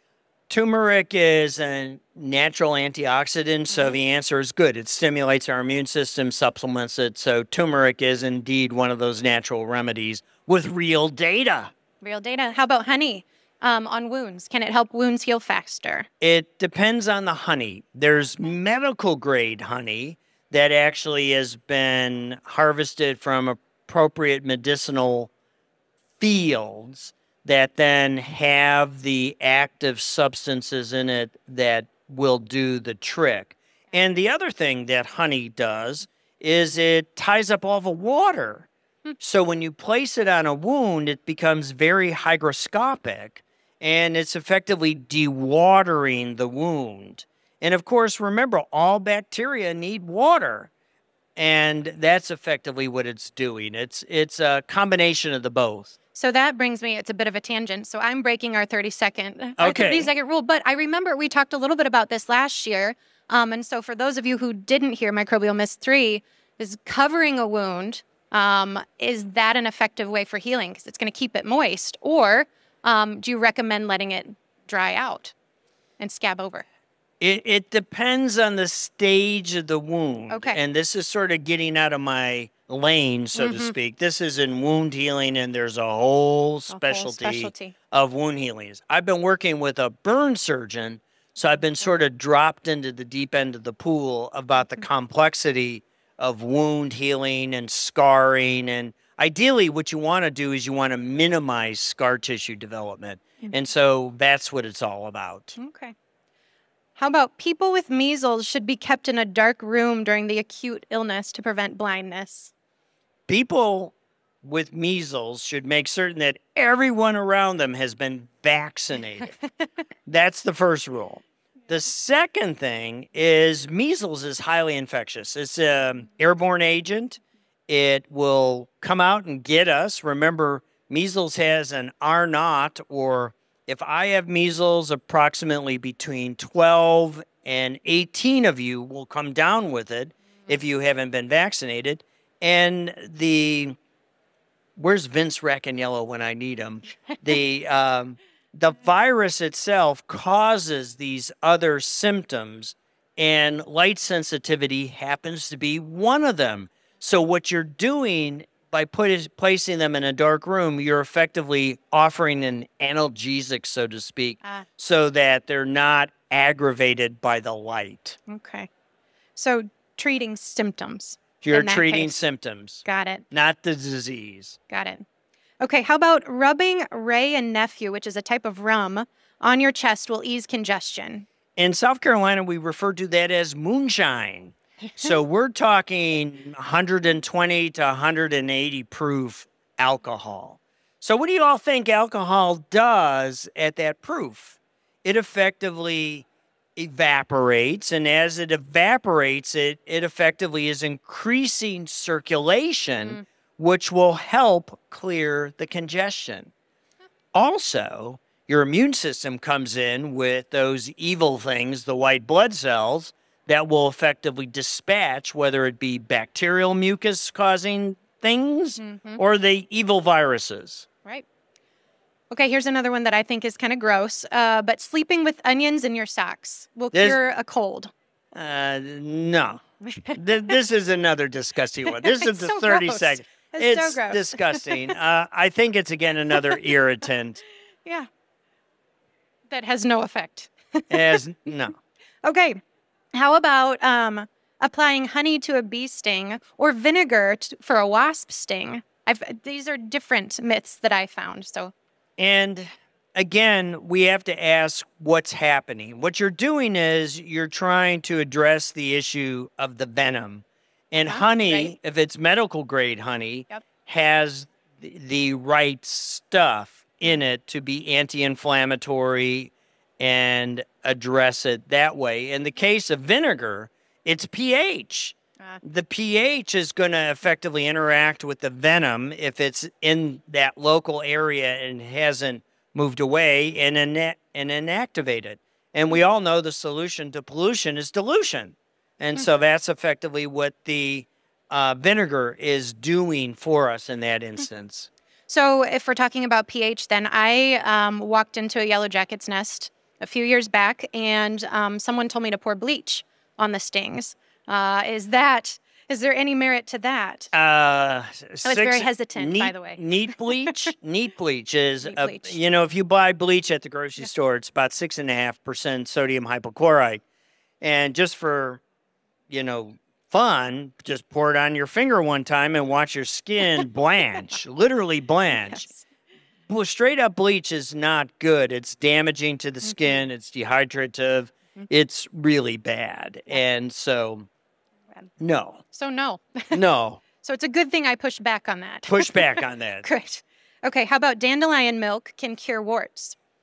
Turmeric is a natural antioxidant, so the answer is good. It stimulates our immune system, supplements it. So turmeric is indeed one of those natural remedies with real data. Real data. How about honey um, on wounds? Can it help wounds heal faster? It depends on the honey. There's medical grade honey that actually has been harvested from appropriate medicinal fields that then have the active substances in it that will do the trick. And the other thing that honey does is it ties up all the water. So when you place it on a wound, it becomes very hygroscopic and it's effectively dewatering the wound. And of course, remember, all bacteria need water. And that's effectively what it's doing. It's it's a combination of the both. So that brings me, it's a bit of a tangent. So I'm breaking our 30 second, our Okay. 30 second rule. But I remember we talked a little bit about this last year. Um, and so for those of you who didn't hear Microbial Myths 3, is covering a wound, um, is that an effective way for healing? Because it's going to keep it moist. Or um, do you recommend letting it dry out and scab over? It it depends on the stage of the wound. Okay. And this is sort of getting out of my lane, so to speak. This is in wound healing, and there's a whole A whole specialty, specialty. of wound healings. I've been working with a burn surgeon, so I've been sort of dropped into the deep end of the pool about the complexity of wound healing and scarring. And ideally, what you want to do is you want to minimize scar tissue development. Mm. And so that's what it's all about. Okay. How about people with measles should be kept in a dark room during the acute illness to prevent blindness? People with measles should make certain that everyone around them has been vaccinated. That's the first rule. The second thing is measles is highly infectious. It's an airborne agent. It will come out and get us. Remember, measles has an R naught, or if I have measles, approximately between 12 and 18 of you will come down with it if you haven't been vaccinated. And the where's Vince Racaniello when I need him? The um, the virus itself causes these other symptoms, and light sensitivity happens to be one of them. So what you're doing by put, placing them in a dark room, you're effectively offering an analgesic, so to speak, Ah. so that they're not aggravated by the light. Okay. So treating symptoms. You're treating case. symptoms, Got it. not the disease. Got it. Okay. How about rubbing Wray and Nephew, which is a type of rum, on your chest will ease congestion? In South Carolina, we refer to that as moonshine. So we're talking 120 to 180 proof alcohol. So, what do you all think alcohol does at that proof? It effectively evaporates, and as it evaporates, it, it effectively is increasing circulation, mm. which will help clear the congestion. Also, your immune system comes in with those evil things, the white blood cells, that will effectively dispatch whether it be bacterial mucus causing things or the evil viruses. Right. Okay, here's another one that I think is kind of gross. Uh, but sleeping with onions in your socks will This- cure a cold. Uh, no. Th- this is another disgusting one. This is the so 30 gross. second. It's so It's gross. disgusting. Uh, I think it's again another irritant. Yeah. That has no effect. As no. Okay. How about um, applying honey to a bee sting or vinegar for a wasp sting? I've, these are different myths that I found. So, And again, we have to ask what's happening. What you're doing is you're trying to address the issue of the venom. And Ah, honey, right. if it's medical grade honey, Yep. has the, the right stuff in it to be anti inflammatory and address it that way. In the case of vinegar, it's pH. Ah. The pH is going to effectively interact with the venom if it's in that local area and hasn't moved away and, ina- and inactivate it. And we all know the solution to pollution is dilution. And so that's effectively what the uh, vinegar is doing for us in that instance. so if we're talking about pH, then I um, walked into a yellow jacket's nest a few years back, and um, someone told me to pour bleach on the stings. Uh, is that is there any merit to that? Uh, I was very hesitant, by neat- the way. Neat bleach, neat bleach is, Neat a- bleach. you know, if you buy bleach at the grocery store, it's about six and a half percent sodium hypochlorite, and just for, you know, fun, just pour it on your finger one time and watch your skin blanch, literally blanch. Yes. Well, straight up bleach is not good. It's damaging to the Mm-hmm. skin. It's dehydrative. It's really bad, and so, no, So no. no, so it's a good thing I pushed back on that. push back on that. Great. Okay, how about dandelion milk can cure warts?